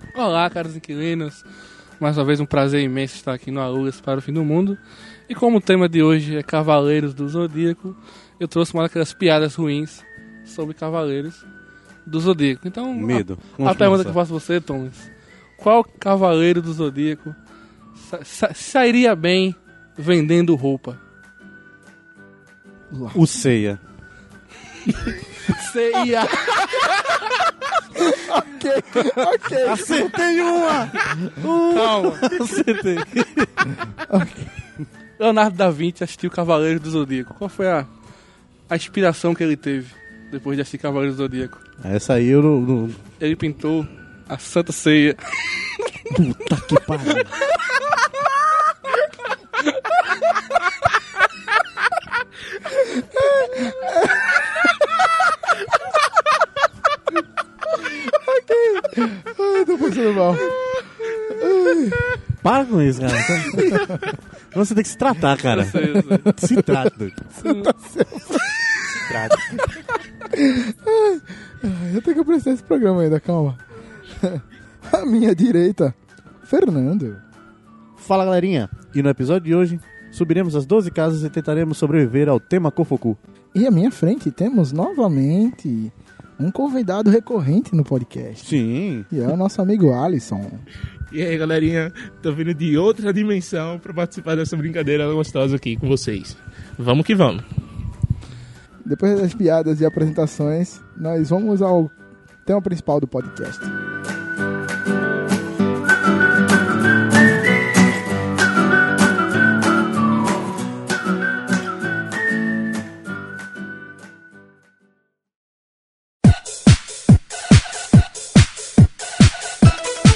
Olá, caros inquilinos. Mais uma vez um prazer imenso estar aqui no Alugas para o Fim do Mundo. E como o tema de hoje é Cavaleiros do Zodíaco, eu trouxe uma daquelas piadas ruins sobre Cavaleiros do Zodíaco. Então, Medo. a, a pergunta Vamos começar. que eu faço a você, Thomas, qual Cavaleiro do Zodíaco sa- sa- sairia bem vendendo roupa? é O Ceia. Seria... Ok, ok. Uh. Acertei uma! Calma. Acertei. Leonardo da Vinci assistiu Cavaleiros do Zodíaco. Qual foi a, a inspiração que ele teve depois de assistir Cavaleiros do Zodíaco? Essa aí eu não... não- Ele pintou a Santa Ceia. Puta que pariu. ok. Ai, tô passando mal. Para com isso, cara. Então, Você tem que se tratar, cara. Sei, eu sei. Se trata, doido. Se trata. Eu tenho que apreciar esse programa ainda, calma. à minha direita, Fernando. Fala, galerinha. E no episódio de hoje, subiremos as 12 casas e tentaremos sobreviver ao tema Kofoku. E à minha frente temos novamente um convidado recorrente no podcast. Sim. E é o nosso amigo Alisson. E aí, galerinha, tô vindo de outra dimensão pra participar dessa brincadeira gostosa aqui com vocês. Vamos que vamos. Depois das piadas e apresentações, nós vamos ao tema principal do podcast.